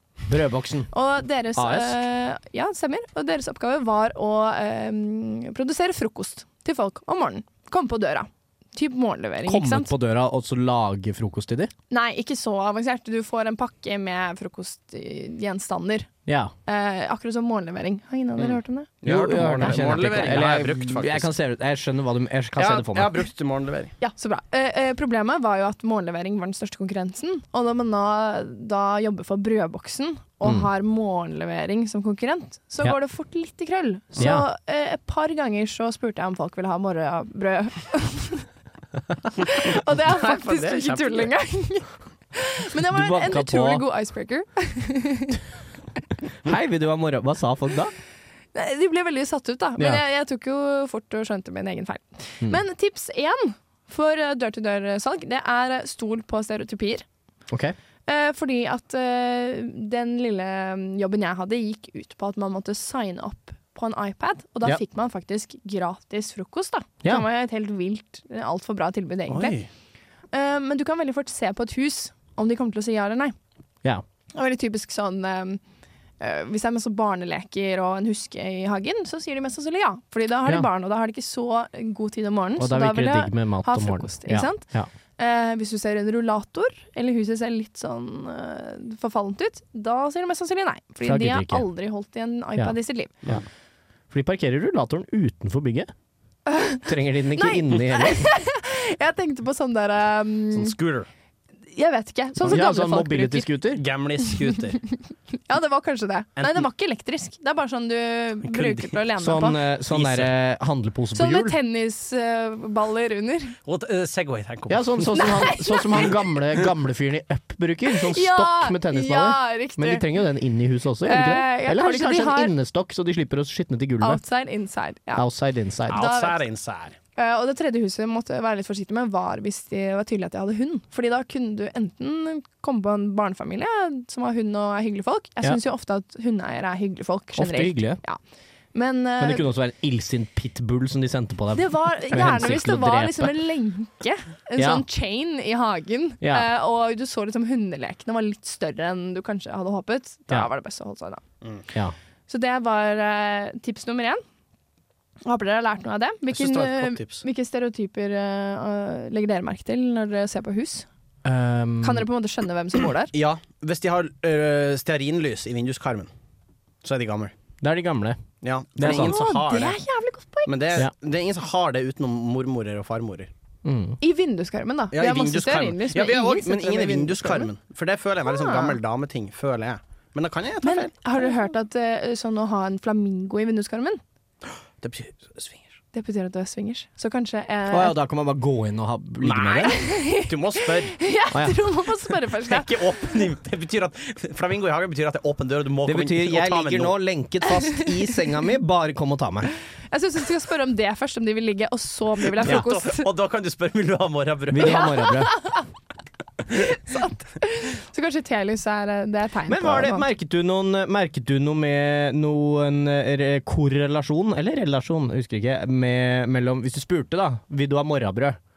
Brødboksen. Og deres, AS? eh, ja, det stemmer. Og deres oppgave var å eh, produsere frokost til folk om morgenen. Komme på døra. Typ morgenlevering, ikke Komme sant? på døra og så lage frokost til dem? Nei, ikke så avansert. Du får en pakke med frokostgjenstander. Ja. Eh, akkurat som morgenlevering. Har ingen av dere hørt om det? Jeg har hørt om jeg kjenner at jeg morgenlevering. ikke- Morgenlevering eller har jeg brukt, faktisk. Jeg, kan se, jeg skjønner hva du Jeg kan se Ja, det for Jeg meg. har brukt morgenlevering. Ja, så bra. Eh, eh, problemet var jo at morgenlevering var den største konkurrensen. Og når man da, da jobber for Brødboksen og har morgenlevering som konkurrent, så Mm. Ja. går det fort litt i krøll. Så Ja. eh, et par ganger så spurte jeg om folk ville ha morgenbrød. og det er for det faktisk er ikke tull kjempegøy. engang. Men det Du var en banka på. utrolig god icebreaker. Hei, vil du ha morgen... Hva sa folk da? Nei, Eh, De ble veldig satt ut, da. Men Ja. Mm. jeg, jeg tok jo fort og skjønte min egen feil. Men tips én for eh, dør-til-dør-salg, det er eh, stol på stereotypier. Ok. Eh, fordi at eh, den lille mm, jobben jeg hadde, gikk ut på at man måtte signe opp på en iPad, og da Ja. fikk man faktisk gratis frokost, da. Ja. Det var et helt vilt, altfor bra tilbud, egentlig. Oi. Eh, men du kan veldig fort se på et hus om de kommer til å si ja eller nei. Ja. Det er veldig typisk sånn um, eh, Hvis det er masse barneleker og en huske i hagen, så sier de mest sannsynlig ja. Fordi da har Ja. de barn, og da har de ikke så god tid om morgenen. Og så da virker vil det jeg- digg med mat ha om morgenen. frokost, ikke sant? Ja. eh, hvis du ser en rullator, eller huset ser litt sånn eh, forfallent ut, da sier de mest sannsynlig nei. Fordi Da de gidder har de ikke. aldri holdt i en iPad Ja. i sitt liv. For de parkerer rullatoren utenfor bygget. Trenger de den ikke inni heller? Jeg tenkte på sånn der um, Sånn scooter. Jeg vet ikke. Sånn som ja, gamle sånn folk bruker. mobility-scooter. Gamlis-scooter. Ja, det var kanskje det. Nei, Enten- det var ikke elektrisk. Det er bare sånn du bruker til å lene deg Sånn, på. eh, sånn Iser. derre handlepose på Sånn med hjul. tennisballer under. What, eh, Segway, tenk om. Ja, sånn, sånn, som han, sånn som han gamle, gamle fyren i Up bruker. Sånn stokk med tennisballer. Ja, riktig. Men de trenger jo den inn i huset også, gjør de ikke Eh, det? ja, Eller har de kanskje de kanskje har- en innestokk, så de slipper å skitne til gulvet? Outside, inside. Ja. Outside, inside. Outside, inside. Eh, og det tredje huset måtte være litt forsiktig med var hvis det var tydelig at jeg hadde hund. Fordi da kunne du enten komme på en barnefamilie som har hund og er hyggelige folk. Jeg Ja. syns jo ofte at hundeeiere er hyggelige folk Ofte generelt. hyggelige. Ja. Men, eh, Men det kunne også være en illsint pitbull som de sendte på deg. det var med gjerne hensikt hvis til å det var drepe. liksom en lenke, en Ja. sånn chain i hagen, Ja. eh, og du så liksom hundelekene var litt større enn du kanskje hadde håpet, da Ja. var det best å holde seg unna. ja. Så det var eh, tips nummer én. Håper dere har lært noe av det. synes Hvilken, det var et godt eh, tips. hvilke stereotyper eh, eh, legger dere merke til når dere ser på hus? Ehm, Mm. Kan dere på en måte skjønne hvem som bor der? Ja, hvis de har øh, stearinlys i vinduskarmen, så er de gamle. Det er de gamle. Ja, er for det er ingen som Å, har det det. er jævlig godt poeng! Men det er, Ja. det er ingen som har det utenom mormorer og farmorer. Mm. I vinduskarmen, da. Ja, i vi har masse vinduskarmen. stearinlys, Ja, vi har ingen også- men sitter ingen i ved vinduskarmen. For det føler jeg er en veldig sånn Ah. gammel dameting, føler jeg. Men da kan jeg ta Men feil. har dere hørt at eh, sånn å ha en flamingo i vinduskarmen, Det betyr swingers. det betyr at du er swingers? Så kanskje Å eh, ja, da kan man bare gå inn og ha, ligge med det? Du må spørre. Jeg tror man må spørre først. Det Ja. er ikke åpen Det betyr at Flamingo i hagen betyr at det er åpen dør, og du må Det komme betyr inn og jeg ta med ligger nå noe. lenket fast i senga mi, bare kom og ta meg. Jeg syns vi skal spørre om det først, om de vil ligge, og så om de vil ha Ja, frokost. og, og da kan du spørre vil du ha morgenbrød. Vil du ha morgenbrød? Så kanskje telys er, eh, det er tegn Men på var det, noe. merket, du noen, merket du noe med noen eh, korrelasjon, eller relasjon, jeg husker ikke, med, mellom Hvis du spurte, da, vil du ha morgenbrød?